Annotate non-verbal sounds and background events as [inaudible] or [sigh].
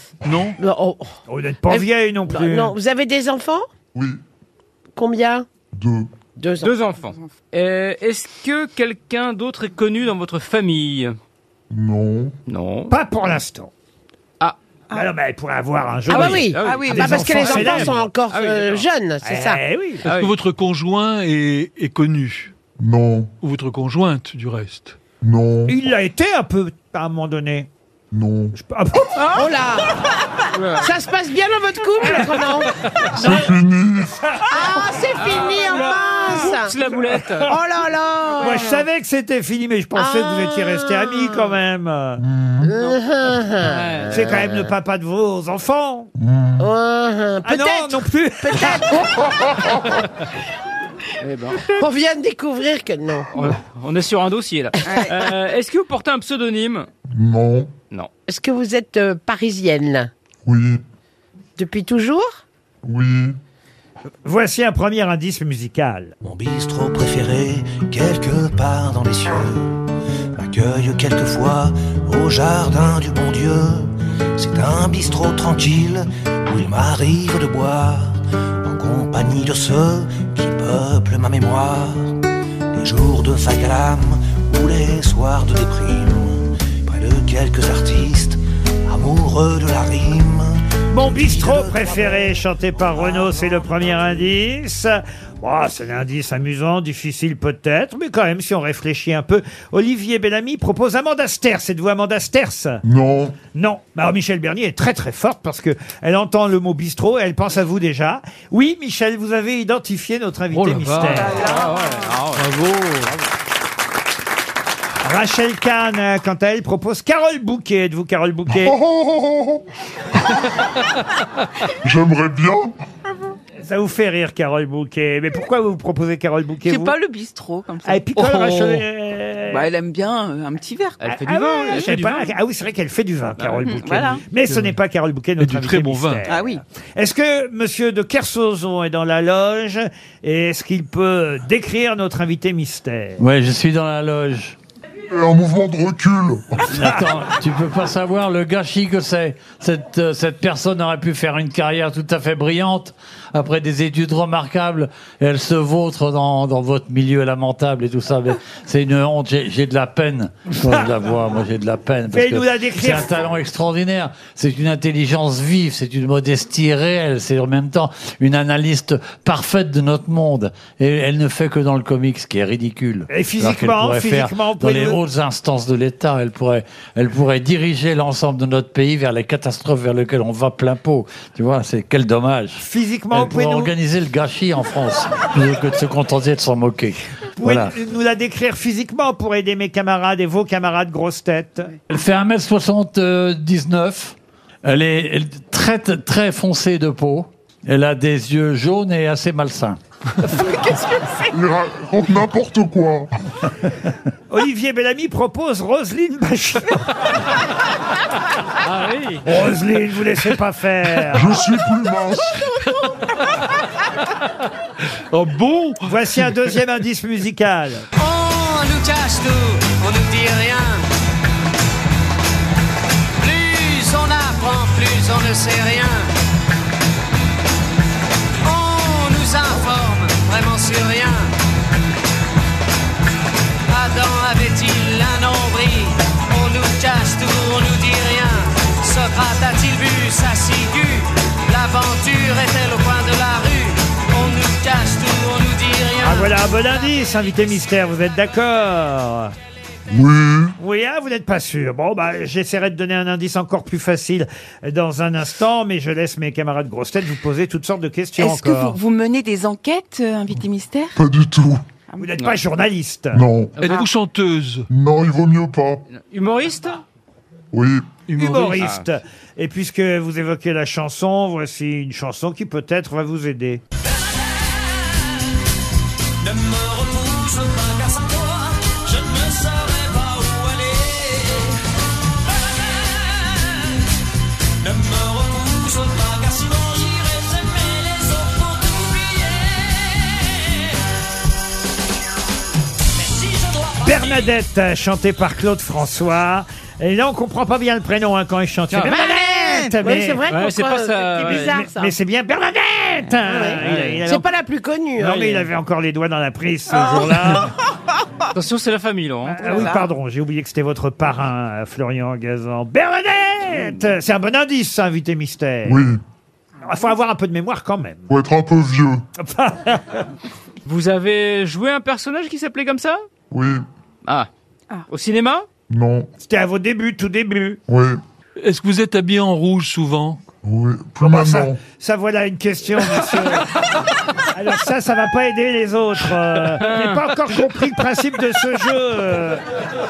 Non. oh. Vous n'êtes pas Euh, vieille non plus. Non, vous avez des enfants Oui. Combien Deux. Deux, enfants. Euh, Est-ce que quelqu'un d'autre est connu dans votre famille Non. Non. Pas pour l'instant. Ah. Alors, mais elle pourrait avoir un jour. Ah bah oui. Ah des bah parce que les enfants célèbres. sont encore Ah oui, euh, d'accord. jeunes, c'est ça. Est-ce que votre conjoint est, est connu Non. Ou votre conjointe, du reste Non. Il l'a été un peu à un moment donné. Non. Ah bon Oh là Ça se passe bien dans votre [laughs] couple, autrement C'est fini. Ah, c'est fini, en mince Oups, la boulette. Oh là là Ah. Moi, je savais que c'était fini, mais je pensais que vous étiez restés amis quand même. Hmm. Non. C'est quand même le papa de vos enfants. Euh, Ah non, Peut-être non plus Peut-être On vient de découvrir que non. On, Eh ben. Euh, on est sur un dossier là. Euh, Est-ce que vous portez un pseudonyme Non. Non. Est-ce que vous êtes euh, parisienne Oui. Depuis toujours Oui. Voici un premier indice musical. Mon bistrot préféré, quelque part dans les cieux, m'accueille quelquefois au jardin du bon Dieu. C'est un bistrot tranquille où il m'arrive de boire en compagnie de ceux qui peuplent ma mémoire. Les jours de vague à l'âme ou les soirs de déprime, près de quelques artistes amoureux de la rime. Mon bistrot préféré, chanté par Renaud, c'est le premier indice. Bon, c'est un indice amusant, difficile peut-être, mais quand même, si on réfléchit un peu, Olivier Bellamy propose Amanda Sters. Êtes-vous Amanda Sters Non. Non. Alors, Michel Bernier est très très forte parce que elle entend le mot bistrot et elle pense à vous déjà. Oui, Michel, vous avez identifié notre invité mystère. Bravo. Rachel Kahn, euh, quant à elle, propose Carole Bouquet. Êtes-vous Carole Bouquet Oh, Oh, J'aimerais bien. Ça vous fait rire, Carole Bouquet. Mais pourquoi vous proposez Carole Bouquet C'est vous pas le bistrot comme ça. Ah, et puis quand Oh. Rachel- Bah, elle aime bien euh, un petit verre. quoi. Ah, ah ouais, je savais pas. Ah oui, c'est vrai qu'elle fait du vin, Carole Bah oui. Bouquet. Voilà. Mais ce n'est pas Carole Bouquet, notre invitée mystère. Ah oui. Est-ce que Monsieur de Kersozon est dans la loge et est-ce qu'il peut décrire notre invité mystère Ouais, je suis dans la loge. un mouvement de recul. Attends, tu peux pas savoir le gâchis que c'est. Cette, euh, cette personne aurait pu faire une carrière tout à fait brillante après des études remarquables. Et elle se vautre dans, dans votre milieu lamentable et tout ça. Mais C'est une honte. J'ai j'ai de la peine quand je la vois. Moi, j'ai de la peine. parce Mais il que nous la décrit. C'est un talent extraordinaire. C'est une intelligence vive. C'est une modestie réelle. C'est en même temps une analyste parfaite de notre monde. Et elle ne fait que dans le comique, ce qui est ridicule. Et physiquement, Alors qu'elle pourrait faire physiquement, dans les pouvez-vous- hautes instances de l'État, elle pourrait, elle pourrait diriger l'ensemble de notre pays vers les catastrophes vers lesquelles on va plein pot. Tu vois, c'est quel dommage. Physiquement, elle pourrait pouvez-nous- organiser le gâchis en France plutôt que de se contenter de s'en moquer. Vous pouvez Voilà. nous la décrire physiquement pour aider mes camarades et vos camarades grosses têtes Elle fait 1m79. Elle est, elle est très, très foncée de peau. Elle a des yeux jaunes et assez malsains. Qu'est-ce que c'est Il raconte n'importe quoi. Olivier Bellamy propose Roselyne Bachelot. Ah oui. Roselyne, vous laissez pas faire. Je suis plus mince. Oh bon Voici un deuxième indice musical. On Oh, nous cache tout, on nous dit rien. Plus on apprend, plus on ne sait rien. On nous informe vraiment sur rien. Adam avait-il un nombril On nous cache tout, on nous dit rien. Socrate a-t-il vu sa ciguë L'aventure est-elle au coin de la rue On nous cache tout, on nous dit rien. Ah voilà un bon indice, invité mystère, vous êtes d'accord Oui. Oui, ah, vous n'êtes pas sûr. Bon, bah, j'essaierai de donner un indice encore plus facile dans un instant, mais je laisse mes camarades grosses têtes vous poser toutes sortes de questions Est-ce que vous, encore. vous menez des enquêtes, euh, invité mystère Pas du tout. Vous n'êtes pas journaliste. Non. Êtes-vous chanteuse Non, il vaut mieux pas. Humoriste Oui. Ah. Humoriste. Et puisque vous évoquez la chanson, voici une chanson qui peut-être va vous aider. Ne me repousse pas car sans toi, je ne saurais pas où aller. Banane, ne me repousse pas car sinon j'irai aimer les autres pour t'oublier. Mais si je dois partir- Bernadette, euh, chantée par Claude François. Et là, on comprend pas bien le prénom hein, quand il chante. C'est Ah, Bernadette Bernadette mais- Oui, c'est vrai, Ouais, pourquoi, c'est pas ça, Mais- c'est bizarre, ça. Mais c'est bien ouais. Bernadette Il a- il a- Ah C'est pas la plus connue. Non, hein, mais il est- avait encore les doigts dans la prise ce Oh. [laughs] jour-là. Attention, c'est la famille, Laurent. Ah oui, pardon, j'ai oublié que c'était votre parrain, euh, Florian Gazan. Bernadette C'est un bon indice, ça, invité mystère. Oui, Il faut avoir un peu de mémoire quand même. faut être un peu vieux. Vous avez joué un personnage qui s'appelait comme ça Oui, Ah. Au cinéma non, C'était à vos débuts, tout début. oui, Est-ce que vous [laughs] êtes habillé en rouge souvent oui. Plus Comment Ah bah, ça, [laughs] maintenant. ça, voilà une [laughs] question, monsieur. Alors ça, ça va pas aider les autres. euh. J'ai pas encore compris le principe de ce jeu. euh.